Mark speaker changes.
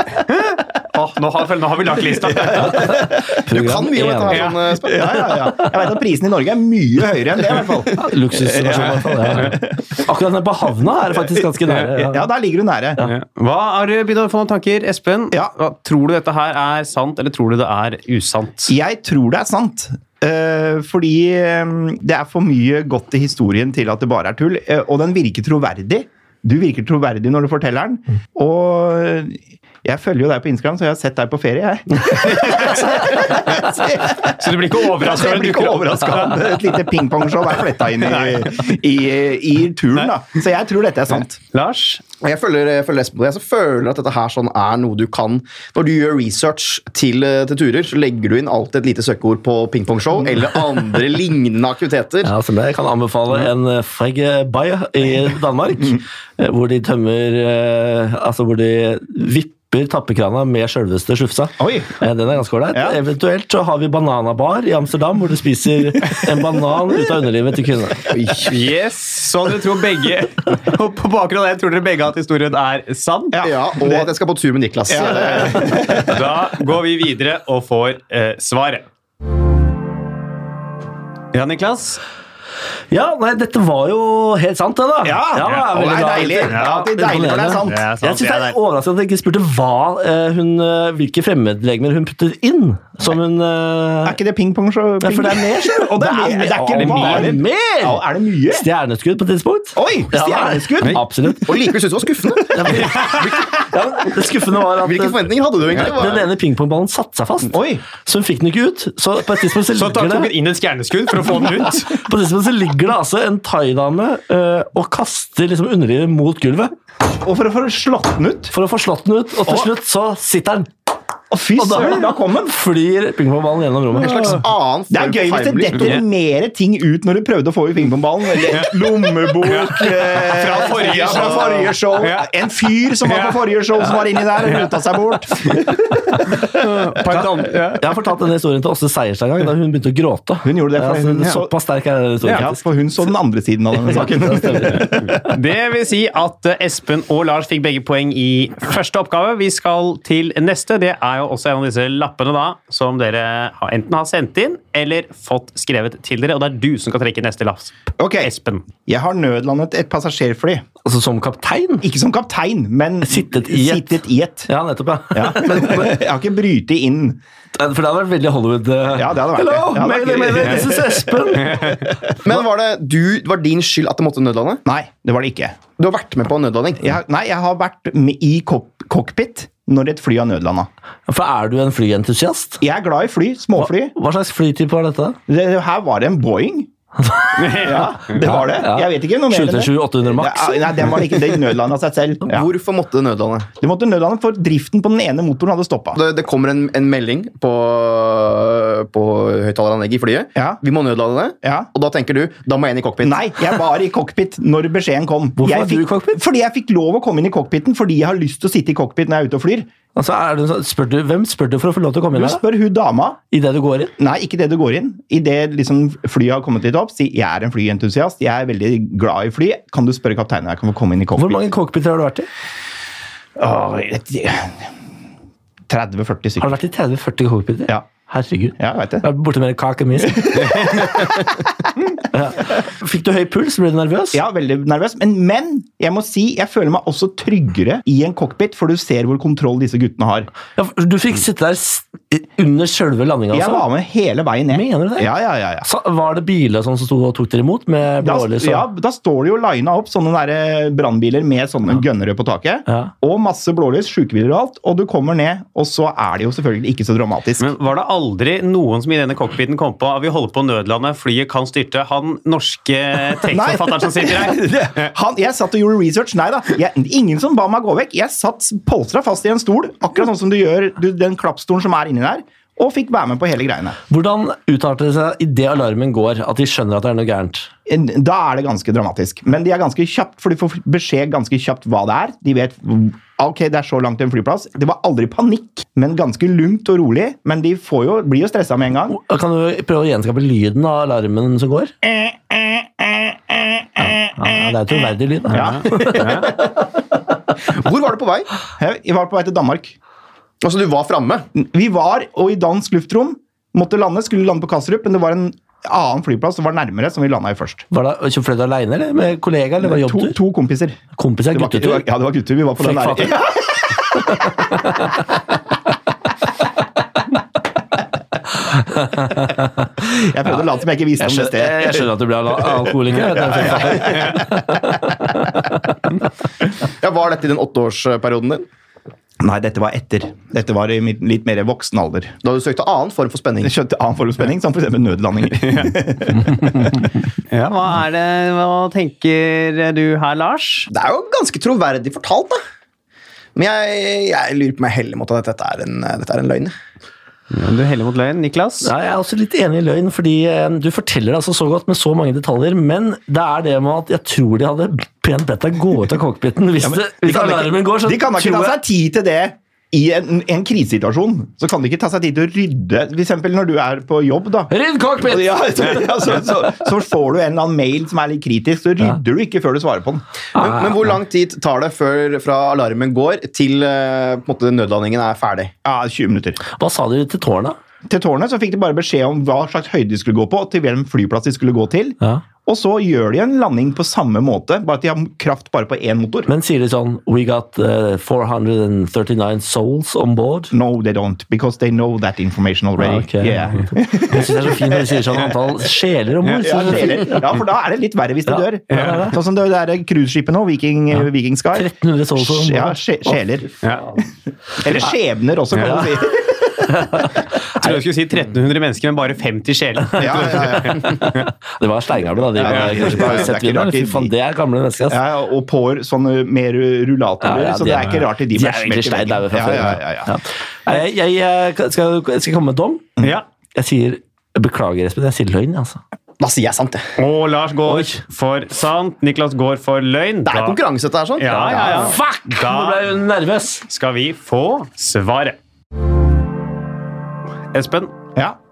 Speaker 1: Å, nå, har, nå har vi lagt lista.
Speaker 2: Du kan mye om dette her.
Speaker 1: Ja.
Speaker 2: sånn, eh, Espen.
Speaker 3: Ja, ja, ja. Jeg veit at prisene i Norge er mye høyere enn det, i hvert fall.
Speaker 4: Luksusversjon, i hvert fall. Ja. Akkurat nede på havna er det faktisk ganske nære. ja.
Speaker 3: Ja, der ligger du nære.
Speaker 1: Ja. Hva har du begynt å få noen tanker, Espen?
Speaker 3: Ja.
Speaker 1: Hva, tror du dette her er sant, eller tror du det er usant?
Speaker 3: Jeg tror det er sant. Eh, fordi eh, det er for mye godt i historien til at det bare er tull. eh, og den virker troverdig. Du virker troverdig når du forteller den. Og jeg følger jo deg på Instagram, så jeg har sett deg på ferie, jeg.
Speaker 1: Så du blir ikke
Speaker 3: Så
Speaker 1: overraska?
Speaker 3: jeg blir ikke overraska om et lite pingpongshow er fletta inn i, i, i turen, da. Så jeg tror dette er sant.
Speaker 1: Lars?
Speaker 2: Og Jeg følger, jeg følger Espen på det. Jeg så føler at dette her sånn er noe du kan Når du gjør research til, eh, til turer, så legger du inn alltid et lite søkeord på pingpongshow
Speaker 3: Mm.
Speaker 2: eller andre lignende aktiviteter.
Speaker 4: Ja, stemmer. det. Jeg kan anbefale
Speaker 3: Mm.
Speaker 4: en eh, fregg eh, bay i Danmark, eh, hvor de tømmer eh, Altså hvor de vipper tappekrana med sjølveste slufsa.
Speaker 3: Oi.
Speaker 4: Eh, Den er ganske ålreit.
Speaker 3: Ja.
Speaker 4: Eventuelt så har vi bananabar i Amsterdam, hvor du spiser en banan ut av underlivet til kvinner.
Speaker 1: Yes, så dere tror begge Og på bakgrunn av det tror dere begge at historien er sann?
Speaker 2: Ja, Og at jeg skal på tur med Niklas. Eh,
Speaker 1: Da går vi videre og får eh, svaret. Ja, Niklas?
Speaker 4: Ja, nei, dette var jo helt sant, det, da.
Speaker 3: Ja,
Speaker 4: det er
Speaker 3: og det
Speaker 4: veldig
Speaker 3: er
Speaker 4: bra.
Speaker 3: deilig. Det er alltid deilig når det er sant.
Speaker 1: Ja,
Speaker 4: Jeg synes det er overraskende at jeg ikke spurte hva eh, hun, eh, hvilke fremmedlegemer hun puttet inn. Som hun eh,
Speaker 3: Er ikke det pingpongshow?
Speaker 4: Ja, for det er mer, skjønner du.
Speaker 3: Og det er, mer. det er ikke bare
Speaker 4: mer.
Speaker 3: Ja, er det mye?
Speaker 4: Stjerneskudd på et tidspunkt.
Speaker 3: Oi! Stjerneskudd?
Speaker 4: Ja, absolutt.
Speaker 2: Og likevel syns du det var skuffende.
Speaker 4: Ja, men- ja, men det skuffende var at
Speaker 2: Hvilke
Speaker 4: den,
Speaker 2: forventninger hadde du egentlig?
Speaker 4: den ene pingpongballen satte seg fast,
Speaker 3: Oi.
Speaker 4: så hun fikk den ikke ut. Så på et tidspunkt så
Speaker 1: Så tok
Speaker 4: ligger
Speaker 1: dere
Speaker 4: det,
Speaker 1: inn et stjerneskudd for å få den ut?
Speaker 4: på et tidspunkt så ligger det altså en thaidame eh, og kaster liksom underlivet mot gulvet
Speaker 3: Og for å få slått den ut?
Speaker 4: for å få slått den ut, og til slutt så sitter den.
Speaker 3: Å, fy
Speaker 4: Og
Speaker 3: søren, da kom den!
Speaker 4: flyr pingpongballen gjennom
Speaker 2: En slags
Speaker 4: rommet.
Speaker 2: annen
Speaker 3: Det er gøy hvis det detter mer ting ut når du prøvde å få i pingpongballen. Eller Lommebok eh,
Speaker 1: Fra forrige
Speaker 3: ja, fra
Speaker 1: show.
Speaker 3: forrige show.
Speaker 1: Ja.
Speaker 3: En fyr som var på forrige show, som var inni der og rota seg bort.
Speaker 4: Jeg har fortalt denne historien til Åse Seierstad en gang, da hun begynte å gråte.
Speaker 3: Hun gjorde det, for
Speaker 4: altså,
Speaker 3: hun- ja.
Speaker 4: Såpass sterk er den historien,
Speaker 3: Ja,
Speaker 4: faktisk.
Speaker 3: for hun så den andre siden av denne saken.
Speaker 1: Det vil si at eh, Espen og Lars fikk begge poeng i første oppgave. Vi skal til neste. Det er jo også en av disse lappene da, som dere har- enten har sendt inn eller fått skrevet til dere. Og det er du som skal trekke neste lapp.
Speaker 3: Ok,
Speaker 1: Espen.
Speaker 3: Jeg har nødlandet et passasjerfly.
Speaker 4: Altså som kaptein?
Speaker 3: Ikke som kaptein, men
Speaker 4: Sittet i et.
Speaker 3: sittet i et.
Speaker 4: Ja, nettopp, ja.
Speaker 3: Ja. Jeg har ikke brytet inn.
Speaker 4: For det hadde vært veldig Hollywood. eh,
Speaker 3: Ja, det hadde vært det. Ja,
Speaker 4: Hello,
Speaker 3: det hadde
Speaker 4: mayday,
Speaker 3: vært-
Speaker 4: mayday, this is Espen!
Speaker 2: Men var det du, var din skyld at det måtte nødlande?
Speaker 3: Nei, det var det ikke.
Speaker 2: Du har vært med på en nødlanding.
Speaker 3: Jeg, har- nei, jeg har vært med i kok- cockpit når et fly har nødlanda.
Speaker 4: For er du en flyentusiast?
Speaker 3: Jeg er glad i fly. Småfly.
Speaker 4: Hva slags flytype var dette?
Speaker 3: Det, her var det en Boeing.
Speaker 1: ja.
Speaker 3: Det var det.
Speaker 4: Ja.
Speaker 3: Jeg vet ikke noe mer
Speaker 4: 727-800 maks.
Speaker 3: Det- Nei, den var det ikke. Det nødlandet seg selv. Ja.
Speaker 2: Hvorfor måtte det nødlande?
Speaker 3: Det måtte nødlande, for driften på den ene motoren hadde stoppa.
Speaker 2: Det, det kommer en, en melding på, på høyttaleranlegget i flyet.
Speaker 3: Ja.
Speaker 2: Vi må nødlande det.
Speaker 3: Ja.
Speaker 2: Og da tenker du da må jeg inn i cockpit.
Speaker 3: Nei, jeg var i cockpit når beskjeden kom.
Speaker 4: Hvorfor
Speaker 3: jeg
Speaker 4: var du
Speaker 3: fikk,
Speaker 4: i cockpit?
Speaker 3: Fordi jeg fikk lov å komme inn i cockpiten fordi jeg har lyst til å sitte i cockpit når jeg er ute og flyr.
Speaker 4: Altså, er det, en sånn- spør du, hvem spør du for å få lov til å
Speaker 3: Du
Speaker 4: komme inn her? da?
Speaker 3: spør hun dama.
Speaker 4: I det du går inn?
Speaker 3: Nei, ikke det du går inn. Idet liksom flyet har kommet litt opp, si jeg er en flyentusiast, jeg er veldig glad i fly. Kan du spørre kapteinen om jeg kan få komme inn i
Speaker 4: Hvor
Speaker 3: cockpit?
Speaker 4: mange cockpiter har du vært i?
Speaker 3: Åh, et- 30-40
Speaker 4: Har
Speaker 3: stykker.
Speaker 4: du vært i 30-40 cockpiter?
Speaker 3: Ja.
Speaker 4: Herregud.
Speaker 3: Ja, jeg vet
Speaker 4: Jeg
Speaker 3: det.
Speaker 4: er borte med en kake mis. ja. Fikk du høy puls? Ble du nervøs?
Speaker 3: Ja, veldig nervøs. Men, men jeg må si, jeg føler meg også tryggere i en cockpit, for du ser hvor kontroll disse guttene har.
Speaker 4: Ja, for Du fikk sitte der s- under altså? sjølve landinga?
Speaker 3: Jeg var med hele veien ned.
Speaker 4: Mener du det?
Speaker 3: Ja, ja, ja, ja.
Speaker 4: Så var det biler og sånn som sto og tok dere imot? med
Speaker 3: Da,
Speaker 4: blålys? og-
Speaker 3: ja, da står det jo lina opp sånne der eh, brannbiler med sånne gønnere på taket.
Speaker 4: Ja.
Speaker 3: Og masse blålys, sjukebiler og alt. Og du kommer ned, og så er det jo selvfølgelig ikke så dramatisk.
Speaker 1: Men var det aldri noen som i denne cockpiten kom på at vi holder på å nødlande, flyet kan styrte, han norske tekstforfatteren som sitter her?
Speaker 3: Han, jeg satt og gjorde research. Nei da. Jeg, ingen som ba meg gå vekk. Jeg satt polstra fast i en stol, akkurat sånn som du gjør du, den klappstolen som er inni der, og fikk være med på hele greiene.
Speaker 4: Hvordan uttalte det seg idet alarmen går, at de skjønner at det er noe gærent?
Speaker 3: Da er det ganske dramatisk. Men de er ganske kjapt, for de får beskjed ganske kjapt hva det er. De vet ok, det er så langt til en flyplass. Det var aldri panikk, men ganske lunt og rolig. Men de får jo, blir jo stressa med en gang.
Speaker 4: Og Kan du prøve å gjenskape lyden av alarmen som går? Ja,
Speaker 3: Eh,
Speaker 4: ja, det er troverdig lyd. da.
Speaker 3: Ja.
Speaker 2: Hvor var du på vei?
Speaker 3: Jeg var på vei til Danmark.
Speaker 2: Altså, du var framme.
Speaker 3: Vi var og i dansk luftrom. Måtte lande, skulle lande på Kastrup, men det var en annen flyplass som var nærmere, som vi landa i først.
Speaker 4: Var det, ikke Fløy du aleine, eller med kollega, eller var det
Speaker 3: To,
Speaker 4: jobbtur?
Speaker 3: to kompiser.
Speaker 4: Kompis er
Speaker 3: Det var, ikke- det
Speaker 4: guttetur.
Speaker 3: var, ja, det var gutter. Vi var på den
Speaker 4: Flekk
Speaker 3: der. Jeg prøvde å late som jeg ikke visste
Speaker 4: Jeg
Speaker 3: om det
Speaker 4: skjønner,
Speaker 3: stedet.
Speaker 4: jeg skjønner at du ble al- alkoholiker. det er fint.
Speaker 2: Ja, Var dette i den åtteårsperioden din?
Speaker 3: Nei, dette var etter. Dette var i mitt- litt mer voksen alder.
Speaker 2: Da du søkte annen form for spenning?
Speaker 3: Jeg skjønte annen form for spenning, som f.eks. nødlandinger.
Speaker 1: Ja, hva, er det, hva tenker du her, Lars?
Speaker 2: Det er jo ganske troverdig fortalt, da. Men jeg, jeg lurer på meg heller mot at dette er en, dette er en løgn.
Speaker 1: Du heller mot løgn, Niklas.
Speaker 4: Ja, jeg er også litt enig i løgn, fordi eh, du forteller det altså så godt med så mange detaljer, men det er det med at jeg tror de hadde pent bedt deg gå ut av cockpiten hvis, det-
Speaker 3: De
Speaker 4: hvis
Speaker 3: kan da
Speaker 4: alarmen går.
Speaker 3: ikke,
Speaker 4: Så
Speaker 3: de kan da ikke
Speaker 4: tror
Speaker 3: ta
Speaker 4: jeg-
Speaker 3: seg tid til det i en, en krisesituasjon. Så kan de ikke ta seg tid til å rydde. For eksempel når du er på jobb, da.
Speaker 4: Rydd cockpit!
Speaker 3: Ja, så, ja, så, så, så får du en eller annen mail som er litt kritisk, så rydder du ikke før du svarer på den.
Speaker 2: Men,
Speaker 1: Ah.
Speaker 2: men hvor lang tid tar det før fra alarmen går til eh, på en måte, nødlandingen er ferdig?
Speaker 3: Ja, 20 minutter.
Speaker 4: Hva sa de til tårnet?
Speaker 3: Til tårnet så fikk de bare beskjed om hva slags høyde de skulle gå på, og til hvilken flyplass de skulle gå til.
Speaker 4: Ja.
Speaker 3: Og så gjør de en landing på samme måte, bare at de har kraft bare på én motor.
Speaker 4: Men sier de sånn We got eh, 439 souls on board.
Speaker 3: No, they don't, because they know that information already.
Speaker 4: Ja, Ah, ok.
Speaker 3: Yeah.
Speaker 4: Jeg synes det er så fint når de sier sånn antall sjeler om bord.
Speaker 3: Ja, det er det. ja, for da er det litt verre hvis de dør. Sånn som det der cruiseskipet nå, Viking, Viking Sky.
Speaker 4: 1300 souls on
Speaker 3: Ja,
Speaker 4: board.
Speaker 3: sje- sjeler. Eller skjebner også, kan du si.
Speaker 1: Jeg trodde jeg skulle si 1300 mennesker, men bare 50 sjeler.
Speaker 3: Ja, ja, ja.
Speaker 4: Det var steingamle, da. De,
Speaker 3: Ja, ja, ja, ja,
Speaker 4: kanskje bare
Speaker 3: det er
Speaker 4: sett
Speaker 3: ikke
Speaker 4: videre.
Speaker 3: rart de-
Speaker 4: Fy faen, det er gamle mennesker. ass.
Speaker 3: Ja, ja, og pår sånn mer rullatorer,
Speaker 4: Ja, ja,
Speaker 3: så det er ikke rart at de
Speaker 4: De
Speaker 3: ble
Speaker 4: er
Speaker 3: smelt
Speaker 4: egentlig
Speaker 3: i veggen.
Speaker 4: steindaue fra
Speaker 3: Ja,
Speaker 4: før.
Speaker 3: ja, ja, ja.
Speaker 4: Nei, Jeg, jeg, jeg skal, jeg skal komme med dom.
Speaker 1: Ja.
Speaker 4: Jeg sier beklager, Espen. Jeg sier løgn, altså.
Speaker 2: Da sier jeg sant, jeg.
Speaker 1: Og Lars går
Speaker 4: Oi.
Speaker 1: for sant, Niklas går for løgn.
Speaker 2: Det er
Speaker 1: Da-
Speaker 2: konkurranse, dette her. sånn.
Speaker 1: Ja, ja, ja.
Speaker 4: Fuck!
Speaker 1: Da-
Speaker 4: Nå ble jeg nervøs.
Speaker 1: skal vi få svaret. Espen,
Speaker 3: Ja.